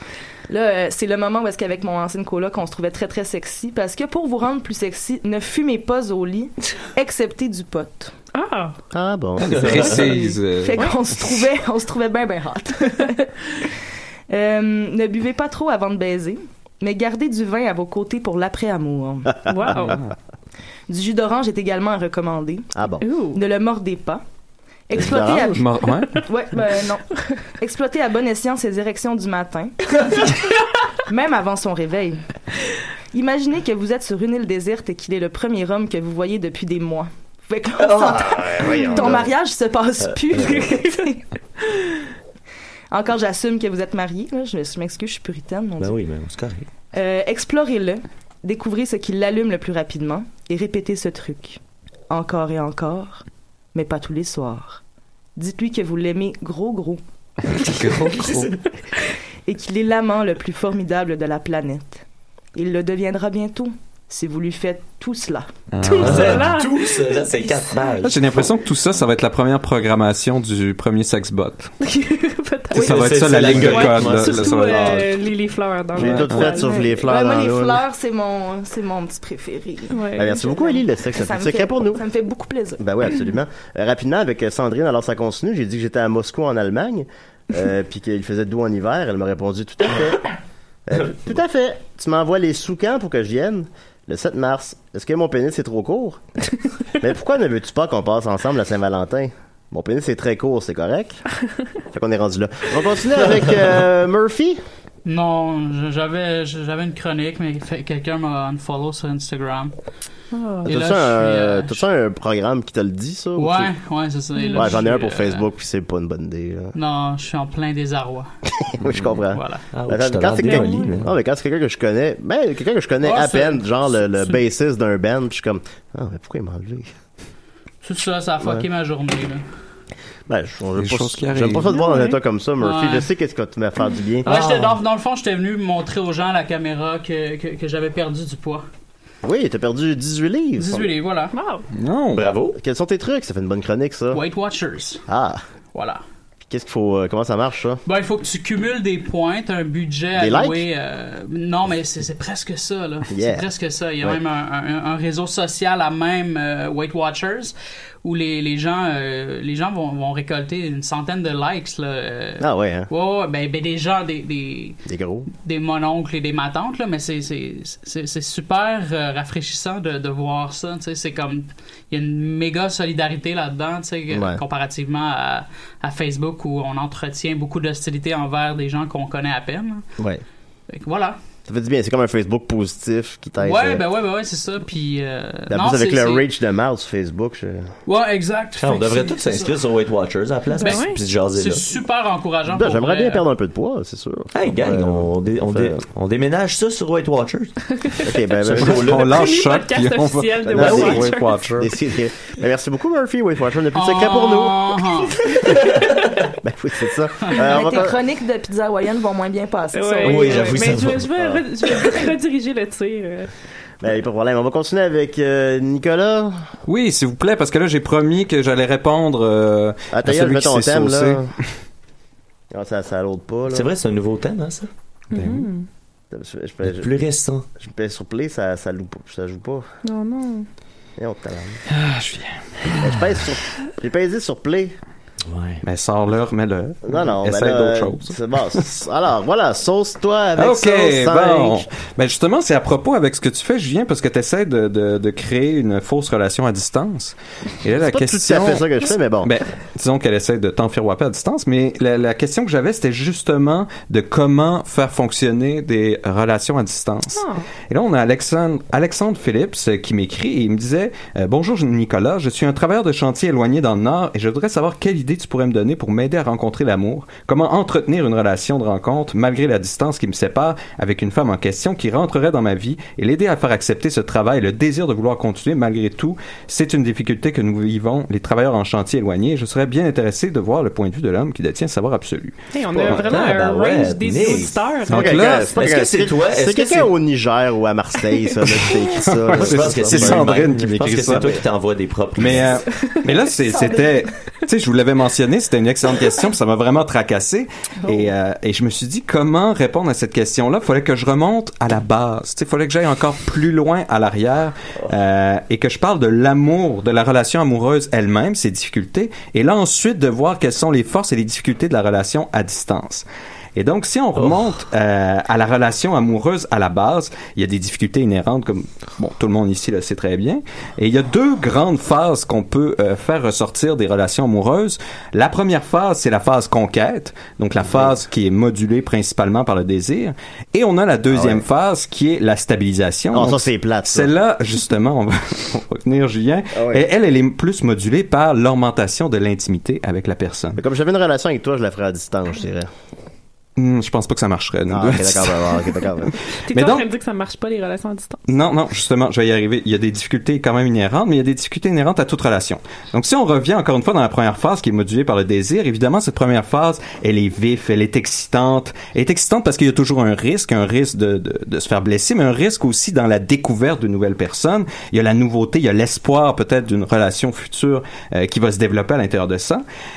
Là, euh, c'est le moment où est-ce qu'avec mon ancienne coloc, on se trouvait très très sexy parce que pour vous rendre plus sexy, ne fumez pas au lit, excepté du pot. Ah. Ah, bon. Elle est précise. euh. Fait qu'on se trouvait, on se trouvait bien, bien hot. Euh, ne buvez pas trop avant de baiser. mais gardez du vin à vos côtés pour l'après-amour. Wow. Du jus d'orange est également recommandé. Ah bon. Ne le mordez pas. Exploitez à... Mor- ouais? Ouais, ben, non. Exploitez à bon escient ses érections du matin, même avant son réveil. Imaginez que vous êtes sur une île déserte et qu'il est le premier homme que vous voyez depuis des mois. Fait que Oh, Ah, là, on s'entend- Ton mariage se passe plus. Encore, j'assume que vous êtes marié. là. Je, je m'excuse, je suis puritaine. Mon Ben Dieu. oui, mais c'est correct. Euh, Explorez-le, découvrez ce qui l'allume le plus rapidement et répétez ce truc. Encore et encore, mais pas tous les soirs. Dites-lui que vous l'aimez gros gros. Gros, gros. et qu'il est l'amant le plus formidable de la planète. Il le deviendra bientôt si vous lui faites tout cela. Tout cela! Ah. Tout cela, c'est quatre pages. J'ai l'impression que tout ça, ça va être la première programmation du premier sexbot. Oui. ça va être C'est- ça, c'est la ligne de l'algorithme, code. hein. là, là, ça Surtout va être- euh, les, les fleurs dans J'ai le- tout fait, sauf les fleurs Ouais, moi, dans les l'eau, là. fleurs, c'est mon, c'est mon petit préféré. Ah, merci beaucoup, Ellie, le sexe, Ça c'est me secret fait- pour nous. Ça me fait beaucoup plaisir. Ben oui, absolument. Euh, rapidement, avec euh, Sandrine, alors ça continue. J'ai dit que j'étais à Moscou en Allemagne, euh, puis qu'il faisait doux en hiver. Elle m'a répondu tout à fait. Euh, tout à fait. Tu m'envoies les sous-camps pour que je vienne le 7 mars. Est-ce que mon pénis est trop court? Mais pourquoi ne veux-tu pas qu'on passe ensemble à Saint-Valentin? Mon pénis est très court, c'est correct? fait qu'on est rendu là. On continue avec euh, Murphy. Non, je- j'avais j'avais une chronique, mais fait- quelqu'un m'a unfollow sur Instagram. T'as Et ça, un, là, je suis, euh, t'as ça un programme qui te le dit, ça? ou Ouais, tu- ouais, c'est ça. Et là, Ouais, j'en ai je un suis, pour euh, Facebook, puis c'est pas une bonne idée. là. Non, je suis en plein désarroi. oui, je comprends. Voilà. Ah, oui, je te quand c'est l'avais quelqu'un dit, mais- Non, mais quand c'est quelqu'un que je connais, ben, quelqu'un que je connais Ouais, à Ah, c'est- peine, genre le, le c'est- bassiste d'un band, puis je suis comme, ah, mais pourquoi il m'a enlevé? Tout ça, ça a Ouais. fucké ma journée. Là. Ben, je- j'aime Des pas, choses qui j'aime pas ça de arrivent. voir dans un Ouais. état comme ça, Murphy. Ouais. Ah, Je sais qu'est-ce que tu m'as fait du bien. Ouais, j'étais dans, dans le fond, j'étais venu montrer aux gens à la caméra que, que, que j'avais perdu du poids. Oui, t'as perdu 18 livres. 18 livres, voilà. Non. Bravo. Quels sont tes trucs? Ça fait une bonne chronique, ça. Weight Watchers. Ah. Voilà. Puis Qu'est-ce qu'il faut, euh, comment ça marche, ça? Ben, il faut que tu cumules des points, t'as un budget Des alloué. euh, non, mais c'est c'est presque ça, là. Yeah. C'est presque ça. Il y a Ouais. même un, un- un réseau social à même euh, Weight Watchers où les, les gens, euh, les gens vont, vont récolter une centaine de likes, là. euh. Ah ouais, hein? Ouais, ouais, ben, ben, des gens, des- des, Des gros. des mononcles et des matantes, là, mais c'est, c'est, c'est, c'est super euh, rafraîchissant de, de voir ça. tu sais, C'est comme. Il y a une méga solidarité là-dedans, tu sais, que- Ouais. comparativement à, à Facebook où on entretient beaucoup d'hostilité envers des gens qu'on connaît à peine. Ouais. Fait que voilà. Ça fait du bien, c'est comme un Facebook positif qui t'aide. Ouais, euh, ben ouais, ben ouais, c'est ça. Puis. euh, En non, plus, avec le c'est- c'est- reach de Mars sur Facebook, je... Ouais, exact. on Fait que devrait c'est- tous c'est s'inscrire ça. sur Weight Watchers à la place, Ben puis- ouais. puis se jaser C'est là. super encourageant. Ben, pour J'aimerais vrai. bien perdre un peu de poids, c'est sûr. Hey, gang, Ouais. on, dé- on, dé- on déménage ça sur Weight Watchers. Ok, ben, ben, Ce je- show-là. On lâche premier choc, podcast puis on va- officiel de Non, Weight c'est Watchers. Weight Watchers. Décidé. Ben, merci beaucoup, Murphy. Weight Watchers, on n'a plus de secret pour nous. Ah, ah. Ben oui, c'est ça. Euh, on Euh, Mais va tes pas- chroniques de pizza hawaïenne vont moins bien passer. ça, Ah. Ouais, oui. ouais, j'avoue, ouais. ça Mais je va. vais- je vais re- je vais rediriger le tir. euh. Ben, pas de problème. On va continuer avec euh, Nicolas. Ah, Oui, s'il vous plaît, parce que là, j'ai promis que j'allais répondre euh, à Attends, je celui mets qui Ah, ton s'est thème, saucé. là. Ah, ça, ça l'autre pas, là. C'est vrai, c'est un nouveau thème, hein, ça? Hmm. Je, je, Le je, plus récent. je me fais sur play, ça, ça, loue pas, ça joue pas. Non, non. Et on talent. Ah, je viens. Je pèse sur... J'ai pesé sur play. Ouais. Mais sors-le, remets-le. Non, non, ben Essaye là, d'autres euh, choses. C'est bon. C'est- Alors, voilà, sauce-toi avec Ok, sauce bon. 5. Ben justement, c'est à propos avec ce que tu fais, Julien, parce que tu essaies de, de, de créer une fausse relation à distance. Et là, la C'est pas question. tout à fait ça que je fais, mais bon. Ben, disons qu'elle essaie de t'enfirouapper à distance, mais la, la question que j'avais, c'était justement de comment faire fonctionner des relations à distance. Ah. Et là, on a Alexandre, Alexandre Phillips euh, qui m'écrit et il me disait euh, Bonjour Nicolas, je suis un travailleur de chantier éloigné dans le Nord et je voudrais savoir quelle idée tu pourrais me donner pour m'aider à rencontrer l'amour. Comment entretenir une relation de rencontre malgré la distance qui me sépare avec une femme en question qui rentrerait dans ma vie et l'aider à faire accepter ce travail, le désir de vouloir continuer malgré tout. C'est une difficulté que nous vivons, les travailleurs en chantier éloignés. Je serais bien intéressé de voir le point de vue de l'homme qui détient le savoir absolu. Hey, on a vraiment Ah, un bah ouais, range des Nick. auditeurs. Donc Ok, là, c'est pas est-ce grave. que c'est toi? Est-ce C'est que quelqu'un c'est- au Niger ou à Marseille, ça, là, qui t'a écrit ça. là. Je pense que c'est lui-même. Sandrine qui Je pense m'écrit que ça. c'est toi qui t'envoies des propres. Mais, euh, mais là, c'est- c'était, tu sais, je vous l'avais mentionné, c'était une excellente question, puis ça m'a vraiment tracassé. Et, euh, et je me suis dit, comment répondre à cette question-là? Fallait que je remonte à la base. Tu sais, fallait que j'aille encore plus loin à l'arrière, euh, et que je parle de l'amour, de la relation amoureuse elle-même, ses difficultés, et là ensuite de voir quelles sont les forces et les difficultés de la relation à distance. Et donc, si Oh. on remonte euh, à la relation amoureuse à la base, il y a des difficultés inhérentes, comme bon, tout le monde ici le sait très bien. Et il y a deux grandes phases qu'on peut euh, faire ressortir des relations amoureuses. La première phase, c'est la phase conquête, donc la phase qui est modulée principalement par le désir. Et on a la deuxième phase qui est la stabilisation. Non, Donc, Ah ça, c'est plate, ça. Ah Celle-là, justement, on va, on va venir, Julien. Et elle, elle est plus modulée par l'augmentation de l'intimité avec la personne. Comme j'avais une relation avec toi, je la ferais à distance, je dirais. Hmm, je pense pas que ça marcherait. nous Ah, deux. ok, d'accord, bah, ok, d'accord. T'es Mais en donc, train de dire que ça marche pas les relations à distance. non, non, justement, je vais y arriver. Il y a des difficultés quand même inhérentes, mais il y a des difficultés inhérentes à toute relation. Donc, si on revient encore une fois dans la première phase qui est modulée par le désir, évidemment, cette première phase, elle est vif, elle est excitante. Elle est excitante parce qu'il y a toujours un risque, un risque de, de, de se faire blesser, mais un risque aussi dans la découverte de nouvelles personnes. Il y a la nouveauté, il y a l'espoir peut-être d'une relation future euh, qui va se développer à l'intérieur de ça.